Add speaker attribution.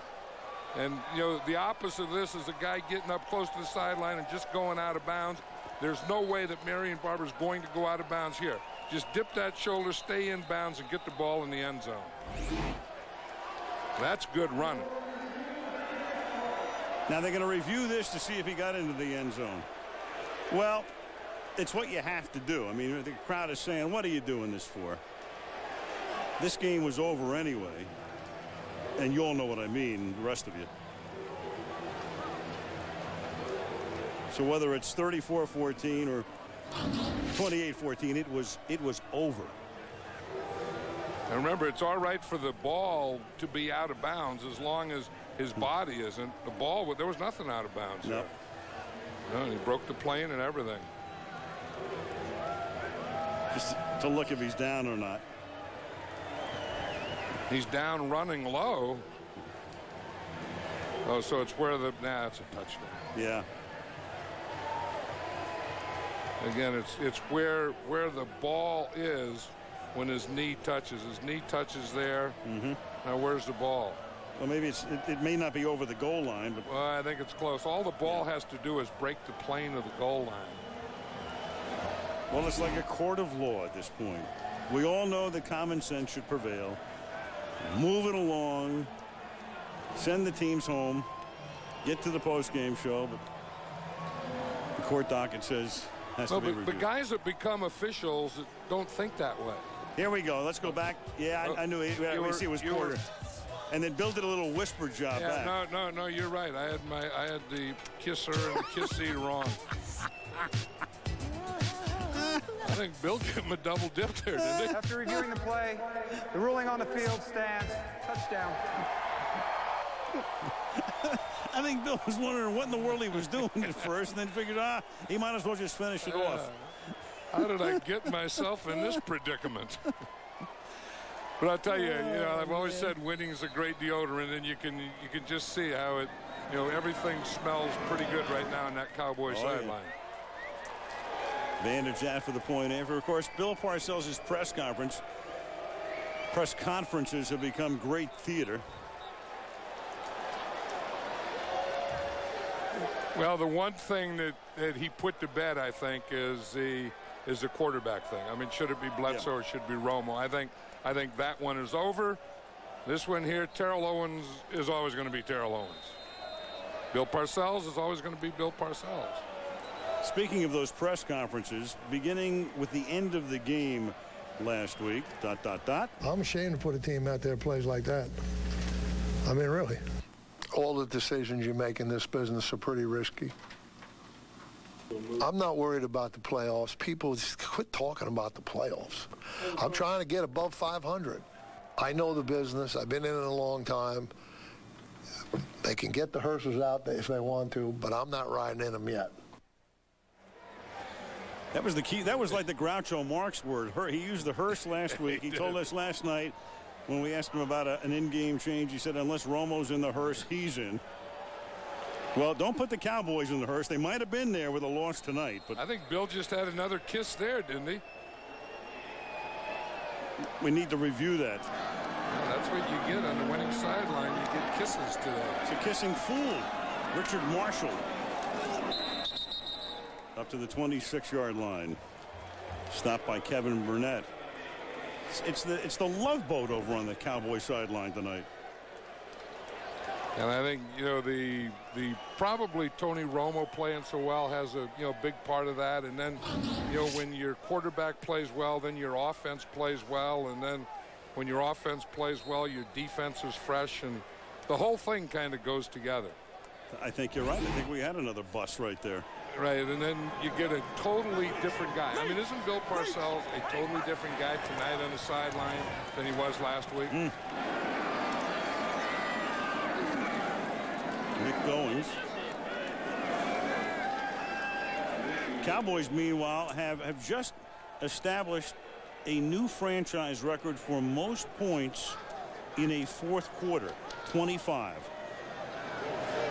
Speaker 1: And, you know, the opposite of this is a guy getting up close to the sideline and just going out of bounds. There's no way that Marion Barber is going to go out of bounds here. Just dip that shoulder, stay in bounds, and get the ball in the end zone. That's good running.
Speaker 2: Now they're going to review this to see if he got into the end zone. Well, it's what you have to do. I mean, the crowd is saying, what are you doing this for? This game was over anyway. And you all know what I mean, the rest of you. So whether it's 34-14 or 28-14, it was it was over.
Speaker 1: And remember, it's all right for the ball to be out of bounds as long as his body isn't. The ball, there was nothing out of bounds.
Speaker 2: No.
Speaker 1: no he broke the plane and everything.
Speaker 2: Just to look if he's down or not.
Speaker 1: He's down running low. Oh, so it's where the, nah, it's a touchdown.
Speaker 2: Yeah.
Speaker 1: Again, it's it's where where the ball is when his knee touches. His knee touches there.
Speaker 2: Mm -hmm.
Speaker 1: Now where's the ball?
Speaker 2: Well, maybe it's it, it, may not be over the goal line, but
Speaker 1: well, I think it's close. All the ball yeah. has to do is break the plane of the goal line.
Speaker 2: Well, it's like a court of law at this point. We all know that common sense should prevail. Move it along. Send the teams home. Get to the post-game show, but the court docket says has
Speaker 1: no,
Speaker 2: to be
Speaker 1: but, but guys that become officials don't think that way.
Speaker 2: Here we go. Let's go back. Yeah, I, I knew it. I were, see it was Porter. Were, and then Bill did a little whisper job
Speaker 1: yeah,
Speaker 2: back.
Speaker 1: No, no, no, you're right. I had my I had the kisser and the kissy wrong. I think Bill gave him a double dip there, didn't he?
Speaker 3: After reviewing the play, the ruling on the field stands. Touchdown.
Speaker 2: I think Bill was wondering what in the world he was doing at first, and then figured, ah, he might as well just finish it uh, off.
Speaker 1: How did I get myself in this predicament? but I'll tell you, you know, I've always said winning is a great deodorant, and you can you can just see how it, you know, everything smells pretty good right now in that Cowboy oh, sideline.
Speaker 2: Yeah. Vanderjagt for the point after. Of course, Bill Parcells' press conference. Press conferences have become great theater.
Speaker 1: Well, the one thing that, that he put to bed, I think, is the is the quarterback thing. I mean, should it be Bledsoe yeah. or should it be Romo? I think I think that one is over. This one here, Terrell Owens is always going to be Terrell Owens. Bill Parcells is always going to be Bill Parcells.
Speaker 2: Speaking of those press conferences, beginning with the end of the game last week, dot, dot, dot.
Speaker 4: I'm ashamed to put a team out there that plays like that. I mean, really all the decisions you make in this business are pretty risky. I'm not worried about the playoffs. People just quit talking about the playoffs. I'm trying to get above 500. I know the business. I've been in it a long time. They can get the hearses out if they want to, but I'm not riding in them yet.
Speaker 2: That was the key. That was like the Groucho Marx word. He used the hearse last week. He told us last night when we asked him about a, an in-game change, he said, unless Romo's in the hearse, he's in. Well, don't put the Cowboys in the hearse. They might have been there with a loss tonight. But
Speaker 1: I think Bill just had another kiss there, didn't he?
Speaker 2: We need to review that.
Speaker 1: Well, that's what you get on the winning sideline. You get kisses today.
Speaker 2: It's a kissing fool. Richard Marshall. Up to the 26-yard line. Stopped by Kevin Burnett. It's, it's the it's the love boat over on the Cowboy sideline tonight.
Speaker 1: And I think you know the the probably Tony Romo playing so well has a you know big part of that. And then you know when your quarterback plays well, then your offense plays well, and then when your offense plays well, your defense is fresh, and the whole thing kind of goes together.
Speaker 2: I think you're right. I think we had another bust right there.
Speaker 1: Right, and then you get a totally different guy. I mean, isn't Bill Parcells a totally different guy tonight on the sideline than he was last week?
Speaker 2: Mm. Nick Goings. Cowboys, meanwhile, have, have just established a new franchise record for most points in a fourth quarter, 25.